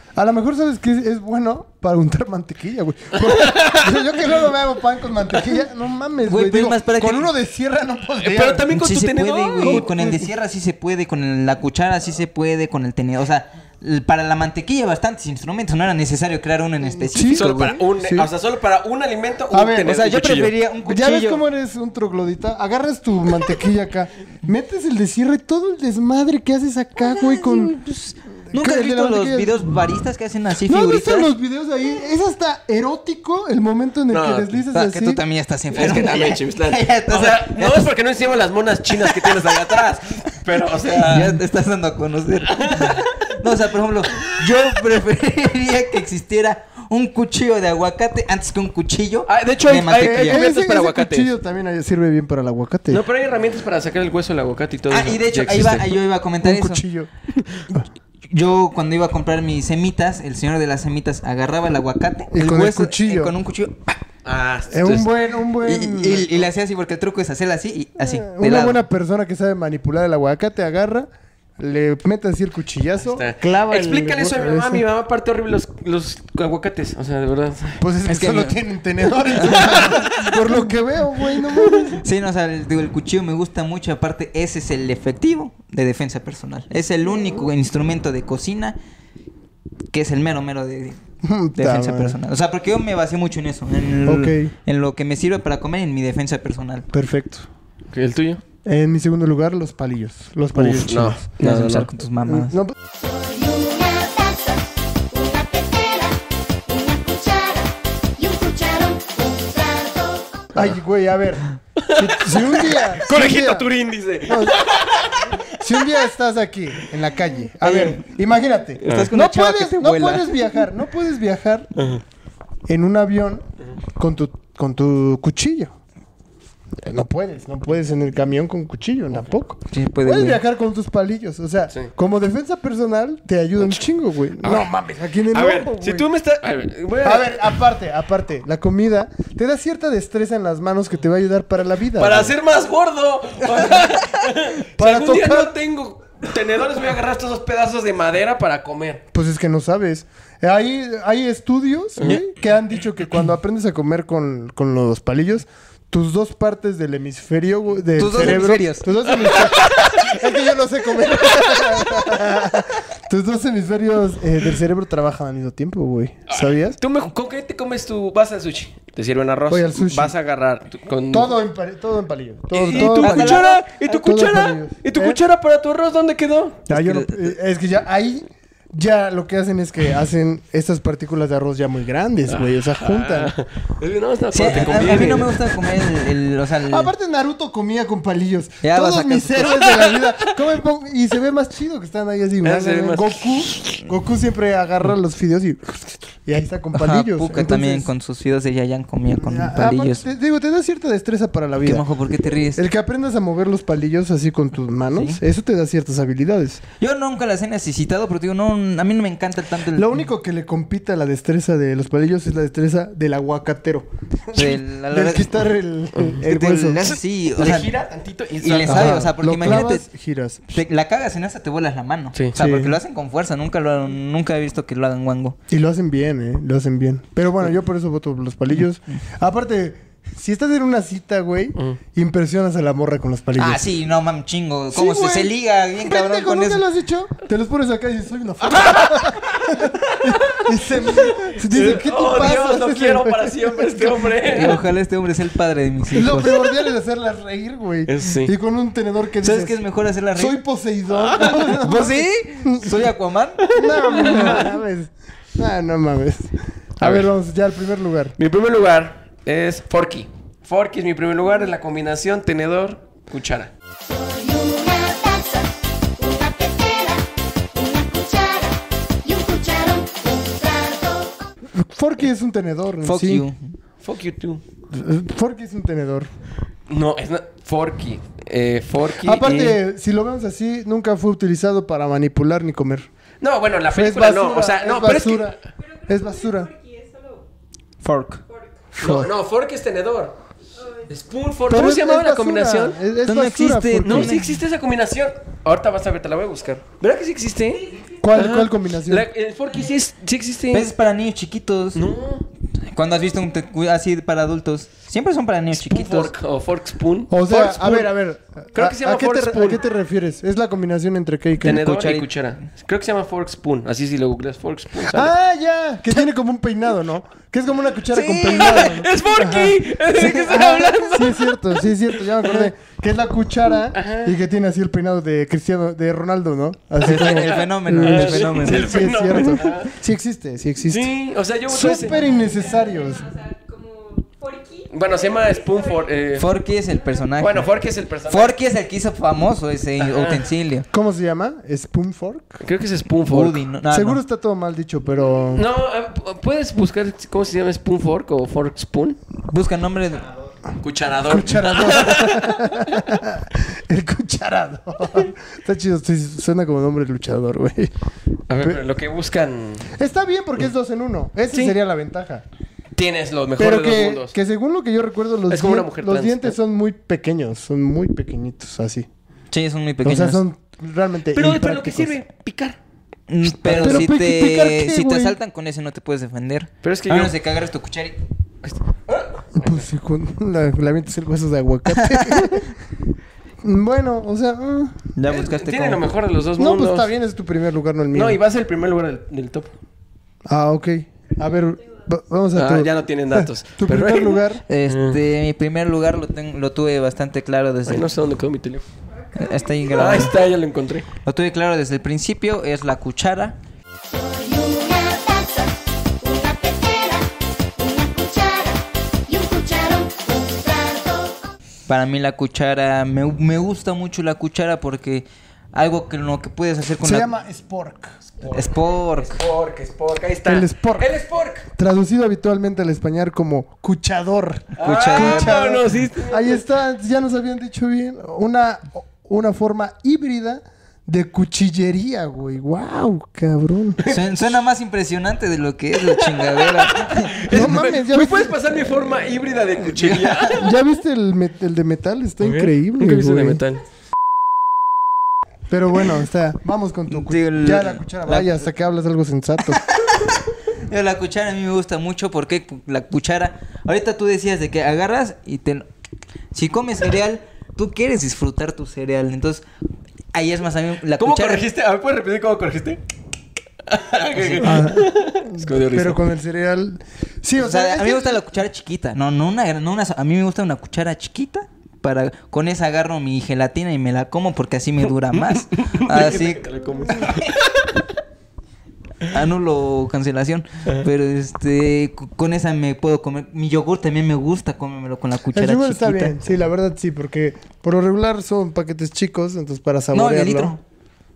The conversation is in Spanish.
A lo mejor sabes que es, es bueno para untar mantequilla, güey. Porque yo que luego me hago pan con mantequilla, no mames, Güey, güey. pero Digo, más para con que- uno de sierra no podría. Eh, pero también con sí tu se tenedor. puede, güey. Con el de sierra sí se puede, con el- la cuchara sí se puede, con el tenedor. O sea, l- para la mantequilla bastantes instrumentos, no era necesario crear uno en específico. Sí, Solo para un, Sí. o sea, solo para un alimento, A un ver, tenedor, O sea, un yo cuchillo. prefería un cuchillo. Ya ves cómo eres un troglodita. Agarras tu mantequilla acá, metes el de sierra y todo el desmadre que haces acá, güey, con. pues, ¿Nunca has el de la visto los mantequilla? videos baristas que hacen así ¿No has figuritas? visto los videos ahí? Es hasta erótico el momento en el No, que deslizas Ah, así. que tú también estás enfermo. Es que también, Ya, Chimistán. ya estás- O sea, no es porque no hicimos las monas chinas que tienes ahí atrás. Pero, o ya sea. te estás dando a conocer. No, o sea, por ejemplo, yo preferiría que existiera un cuchillo de aguacate antes que un cuchillo. Ah, de hecho, hay- hay- Eh, mantequilla. hay- Cubiertos ese, para ese aguacates. cuchillo también ahí sirve bien para el aguacate. No, pero hay herramientas para sacar el hueso del aguacate y todo Ah, eso. y de hecho, Ya ahí va, existe. yo iba a comentar un eso. cuchillo. Eh, Yo cuando iba a comprar mis semitas, el señor de las semitas agarraba el aguacate, Y el con el hueso, cuchillo. y con un cuchillo, ¡pac! Ah, Eh, un buen, un y, buen. y- y le hacía así, porque el truco es hacerla así y así. Eh, de Una lado. buena persona que sabe manipular el aguacate agarra, le mete así el cuchillazo, Está. clava el- Explícale eso a mi mamá. ese. Mi mamá parte horrible los, los aguacates. O sea, de verdad. Pues es, Es que que solo no. tienen tenedores. por lo que veo, güey, no mames. Sí, no, o sea, el, digo, el cuchillo me gusta mucho, aparte ese es el efectivo de defensa personal. Es el único instrumento de cocina que es el mero mero de, de Ta defensa madre. personal. O sea, porque yo me basé mucho en eso, en, el- Ok. en lo que me sirve para comer y en mi defensa personal. Perfecto. ¿El tuyo? En mi segundo lugar, los palillos. Los palillos Uf, chinos. no. No, No, no, empezar no. con tus mamás. No, pues, Soy una taza, una tetera, una cuchara y un cucharón, un plato. ay, güey, a ver. Si, si un día. si un Conejito día- Turín, dice. No, Si un día estás aquí, en la calle, a ver, imagínate. Estás con no una chava que puedes, te no vuela. puedes viajar, no puedes viajar en un avión con tu, con tu cuchillo. Eh, No puedes, no puedes en el camión con cuchillo, tampoco. Sí, puede, puedes güey. viajar con tus palillos, o sea, Sí. como defensa personal te ayuda un chingo, güey. No mames, aquí en el A ver, ojo, si güey. tú me estás. A ver, voy a- A ver, aparte, aparte, la comida te da cierta destreza en las manos que te va a ayudar para la vida. Para güey. ser más gordo. Para para si algún día tocar- no tengo tenedores, voy a agarrar estos dos pedazos de madera para comer. Pues es que no sabes. Eh, Hay, hay estudios güey, que han dicho que cuando aprendes a comer con, con los palillos, tus dos partes del hemisferio, güey, del Tus dos cerebro. hemisferios. Tus dos hemisferios. es que yo no sé comer. tus dos hemisferios eh, del cerebro trabajan al mismo tiempo, güey. ¿Sabías? ¿Tú me- con qué te comes tu... vas al sushi? Te sirven arroz. Voy al sushi. Vas a agarrar tu- con... Todo en, pare- todo en palillo. Todo, ¿Y, y todo tu en palillo. cuchara? ¿Y tu Todo en cuchara? palillos. ¿Y tu ¿Eh? cuchara para tu arroz dónde quedó? Ah, yo no- eh, es que ya ahí ya lo que hacen es que hacen estas partículas de arroz ya muy grandes, güey. O sea, juntan. Es que no, es una Sí, cosa que a, a- a mí no me gusta comer el, el- o sea, el- Aparte Naruto comía con palillos. Ya vas a Todos sacar mis sus héroes de la vida comen pon- y se ve más chido que están ahí así. Ya ¿no? se ve más- Goku, Goku siempre agarra los fideos y, y ahí está con ajá, palillos. Puka Entonces, también con sus fideos de Yayan comía con a- aparte, palillos. te- digo, te da cierta destreza para la Qué vida. mojo, ¿por qué te ríes? El que aprendas a mover los palillos así con tus manos, Sí. eso te da ciertas habilidades. Yo nunca las he necesitado, pero te digo, no, a mí no me encanta tanto el... Lo único que le compita a la destreza de los palillos es la destreza del aguacatero. Del- la- la- del quitar el, el te- hueso. le haces así, o Le sea, gira tantito y, y le salta. sabe, Ajá. o sea, porque Lo imagínate- clavas, giras. te- la cagas en esa te vuelas la mano. Sí. O sea, Sí. porque lo hacen con fuerza, nunca lo nunca he visto que lo hagan guango. Y lo hacen bien, ¿eh? Lo hacen bien. Pero bueno, yo por eso voto por los palillos. Aparte, si estás en una cita, güey, Ujú. impresionas a la morra con los palillos. Ah, sí, no mames, chingo. ¿Cómo Sí, se, güey. se liga bien cabrón Pendejo, con ¿nunca eso? lo has hecho? Te los pones acá y dices, soy una foto. y se, se Eh, dice, ¿qué te oh, pasa? Dios, lo quiero para siempre este Y hombre. ojalá este hombre sea el padre de mis Lo hijos. primordial es hacerlas reír, güey. Eso sí. Y con un tenedor que dices, ¿Sabes qué es mejor hacer la red? soy ¿Ah, Poseidón. ¿Pues sí? ¿Soy Aquaman? no, mames. Ah, no mames. A, A ver, ver. vamos ya al primer lugar. mi primer lugar es Forky. Forky es mi primer lugar en la combinación tenedor cuchara. Soy una taza, una tetera, una cuchara y un cucharón, un plato. Forky es un tenedor. Fuck sí. you. Fuck you too. Forky es un tenedor. No, es na- Forky. Eh, Forky. Aparte, si lo vemos así, nunca fue utilizado para manipular ni comer. y- No, bueno, la Es película basura. no. O sea, no, es pero es que. basura. Es basura. Fork. No, no, Fork es tenedor. Spoon, Fork. Pero ¿Cómo es- se llamaba es la basura. combinación? Es, es No, no basura, existe, Forky. No, Tiene- sí existe esa combinación. Ahorita vas a ver, te la voy a buscar. ¿Verdad que sí existe? ¿Cuál, Ajá. cuál combinación? Ah. La- el Forky sí, es- sí existe. Ves para niños chiquitos. No. Cuando has visto un te- así para adultos. Siempre son para niños Spoon chiquitos. Fork o Fork Spoon. O sea, Fork a Spoon. ver, a ver. Creo ¿A- que se llama ¿A qué, Fork te, re- Spoon. a qué te refieres? Es la combinación entre qué y qué. Tenedor Cuchara y- y cuchara. Creo que se llama Fork Spoon. Así si lo googleas, Fork Spoon. sale. Ah, ya. Que tiene como un peinado, ¿no? Que es como una cuchara Sí. con peinado. ¿no? ¡Es Forky! ¿De qué están Ah, hablando? Sí, es cierto, sí, es cierto, ya me acordé. Que es la cuchara y que tiene así el peinado de Cristiano, de Ronaldo, ¿no? Así El- el fenómeno, Mm, el sí, fenómeno. Sí, El sí, es fenómeno. cierto. Sí existe, sí existe. Sí, o sea, yo voto ese. Súper innecesarios. O sea, como Forky. Bueno, se llama Spoon Fork. eh, Forky es el personaje. Bueno, Forky es el personaje. Forky es el que hizo famoso ese utensilio. ¿Cómo se llama? ¿Spoon Fork? Creo que es Spoon Fork. Woody, Ah, no, no, Seguro no. está todo mal dicho, pero. No, eh, ¿puedes buscar cómo se llama Spoon Fork o Fork Spoon? Busca nombre. de- Cucharador. Cucharador. el cucharador. Está chido, sí, suena como nombre de luchador, güey. A ver, pero lo que buscan. Está bien porque es dos en uno. Esa Sí. sería la ventaja. Tienes lo mejor Pero de los que, mundos. que según lo que yo recuerdo, los, Es como una dien- mujer los trans, dientes ¿eh? son muy pequeños, son muy pequeñitos, así. Sí, son muy pequeños. O sea, son realmente. Pero, pero lo que imprácticos. sirve, picar. Mm, Pero, Pero si, pic- picar qué, te, si te güey. asaltan con ese no te puedes defender. Pero es que a yo- menos de que agarres tu cuchara y- Pues sí, con la, la avientas el hueso de aguacate. bueno, o sea. ah. Ya Eh, buscaste Tienen cómo. lo mejor de los dos No, mundos. pues está bien, es tu primer lugar, no el mío. No, y vas al primer lugar del, del top. Ah, ok. A ver, va- vamos a Ah, tu- ya no tienen datos. Tu Pero- primer lugar. Este, mi primer lugar lo, ten- lo tuve bastante claro desde. Ay, no sé dónde quedó mi teléfono. Está ahí grabado. Ah, está, ya lo encontré. Lo tuve claro desde el principio, es la cuchara. Soy una taza, una tetera, una cuchara y un cucharón, un plato. Para mí la cuchara, me, me gusta mucho la cuchara porque algo que lo que puedes hacer con Se la... llama Spork. Spork. Spork, Spork, ahí está. El Spork. El Spork. Traducido habitualmente al español como cuchador. Cuchara. Ah, no, sí. Ahí está, ya nos habían dicho bien. Una, una forma híbrida de cuchillería, güey. ¡Wow, cabrón! Suen- Suena más impresionante de lo que es la chingadera. No mames, ya ¿Me viste, puedes pasar mi forma híbrida de cuchilla? ya viste el, met- el de metal, está A ver, increíble. Nunca he visto de güey. metal. Pero bueno, está. Vamos con tu Digo, cuchara. el- Ya la cuchara, la- vaya, hasta que hablas algo sensato. Yo, la cuchara a mí me gusta mucho porque la cuchara... Ahorita tú decías de que agarras y te... Si comes cereal, tú quieres disfrutar tu cereal. Entonces, ahí es más a mí la ¿Cómo cuchara. corregiste? A ver, ¿puedes repetir cómo corregiste? Ah, Es que me dio risa. pero con el cereal. Sí, o, O sea, sea, a mí me gusta la cuchara chiquita. No, no una, gran- no una. A mí me gusta una cuchara chiquita. Para, con esa agarro mi gelatina y me la como porque así me dura más. Ah, Ah, Así Te la comes. anulo cancelación. Pero este, co- con esa me puedo comer. Mi yogur también me gusta comérmelo con la El cuchara yogur chiquita. está bien, sí, la verdad sí, porque por lo regular son paquetes chicos, entonces para no, de saborearlo. litro.